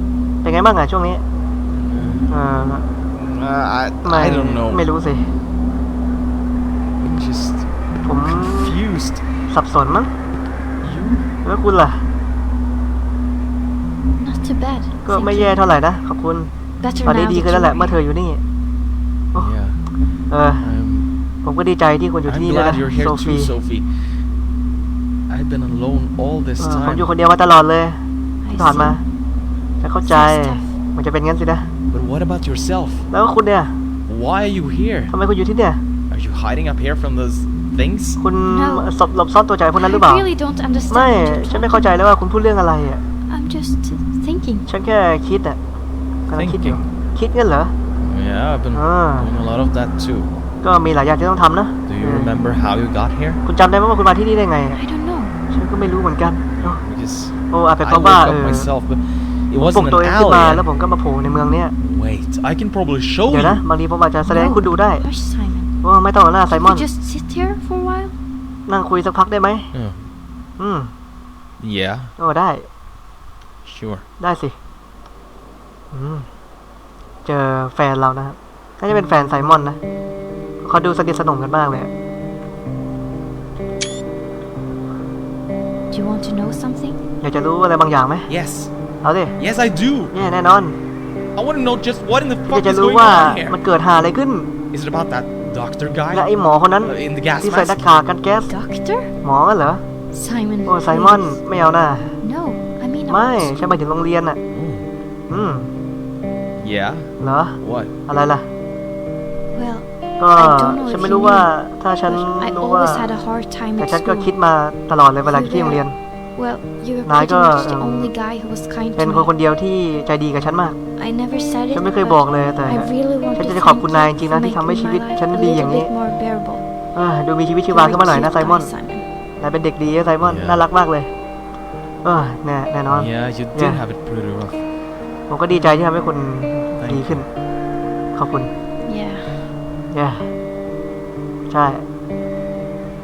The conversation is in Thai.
เป็นไงบ้างอะช่วงนี้เออ uh, I ไม่ I don't know. ไม่รู้สิ I'm just ผม confused. สับสนมั้ง You แล้วคุณล่ะ Not too bad. ก็ thank ไม่ you. แย่เท่าไหร่นะ ขอบคุณ Better ตอนนี้ now ดี that ขึ้นแล้วแหละ you're เมื่อเธ here. ออยู่นี่ Yeah. เออ I'm ผมก็ดีใจที่คุณอยู่ที่ I'm นี่ด้วย glad นะ you're here โซ too, ฟี Sophie. I've been alone all เอ this อผม time. อยู่คนเดียวมาตลอดเลย I ที่ผ่านมา see. จะเข้าใจ So tough. มันจะเป็นงั้นสินะ But what about yourself? แล้วคุณเนี่ย Why are you here? ทำไมคุณอยู่ที่เนี่ย Are you hiding up here from those things? คุณ No. สบหลบซ่อนตัวจากพวกนั้นหรือเปล่า I really don't understand ไม่ what you're ฉัน talking ไม่เข้าใจแล้วว่าคุณพูดเรื่องอะไรอะ I'm just thinking. ฉันแค่คิดอะ กำลังคิดอยู่ Thinking. คิดงั้นเหรอ Yeah, I've been Ah. doing a lot of that too. ก็มีหลายอย่างที่ต้องทำนะ Do you remember how you got here? คุณจำได้ไหมว่าคุณมาที่นี่ได้ไงอะ I don't know. ฉันก็ไม่รู้เหมือนกันเนอะ Because โอ้อาจเป็น I เพราะ woke ว่า up เออ myself, but it ผมปลุก wasn't ตัว an เองขึ้นมาแล้ว alley. ผมก็มาโผล่ในเมืองเนี้ย Wait, I can probably show เดี๋ยว you. นะบางทีผมอาจจะแสดงให้คุณดูได้ Hush, Simon. ว่าไม่ต้องหรอกนะไซ Can มอน we just sit here for a while? นั่งคุยสักพักได้ไหม Oh, อืม yeah, โอ้ได้ sure. ได้สิอืม เจอแฟนเรานะครับน่าจะเป็นแฟนไซมอนนะเขาดูสนิทสนมกันมากเลยอะ Do you want to know something? อยากจะรู้อะไรบางอย่างไหม Yes, เอาดิ yes, I do. เนี่ยแน่นอน I want to know just what in the อยาก fuck จะ is รู้ going ว่า on มัน here. เกิดหาอะไรขึ้น Is it about that doctor และ guy ไอ้หมอคนนั้น uh, in the gas ที่ใส่หน้า mask? กากกันแก๊ส Doctor? หมอเหรอ Simon. โอ้ไซมอน please. ไม่เอาหน้า No, I mean ไม่ about ฉันหมายถึงโรงเรียนอะ Oh, อืม yeah. เหรอ What? อะไรล่ะ Well, ก็ I don't know ฉัน if ไม่ you รู้ว่า knew, ถ้าฉัน but I รู้ว่า always had a hard time แต่ at ฉันก็ school. คิดมาตลอดเลยเวลาอยู่ที่โรงเรียน Well, you were นาย pretty ก็ much the เอิ่ม only guy who was kind เป็น to คนคน me. เดียวที่ใจดีกับฉันมาก I never said it, ฉันไม่เคย but บอกเลยแต่ I really want ฉัน to จะขอบ thank คุณนายจ you ริงๆ for นะที่ทำให้ making ชีวิต my life ฉัน a ดีอ little ย่างนี้ bit more bearable. เออดูมีชีวิตชี You're วา a ขึ้นมาหน่อยนะ cute ไซมอน guy, Simon. นายเป็นเด็กดีนะไซมอน Yeah. น่ารักมากเลย เออแน่แน่นอน Yeah, you did Yeah. have it pretty rough. ผมก็ดีใจที่ทำให้คุณ Thank ดี you. ขึ้น ขอบคุณ Yeah. เย้ใช่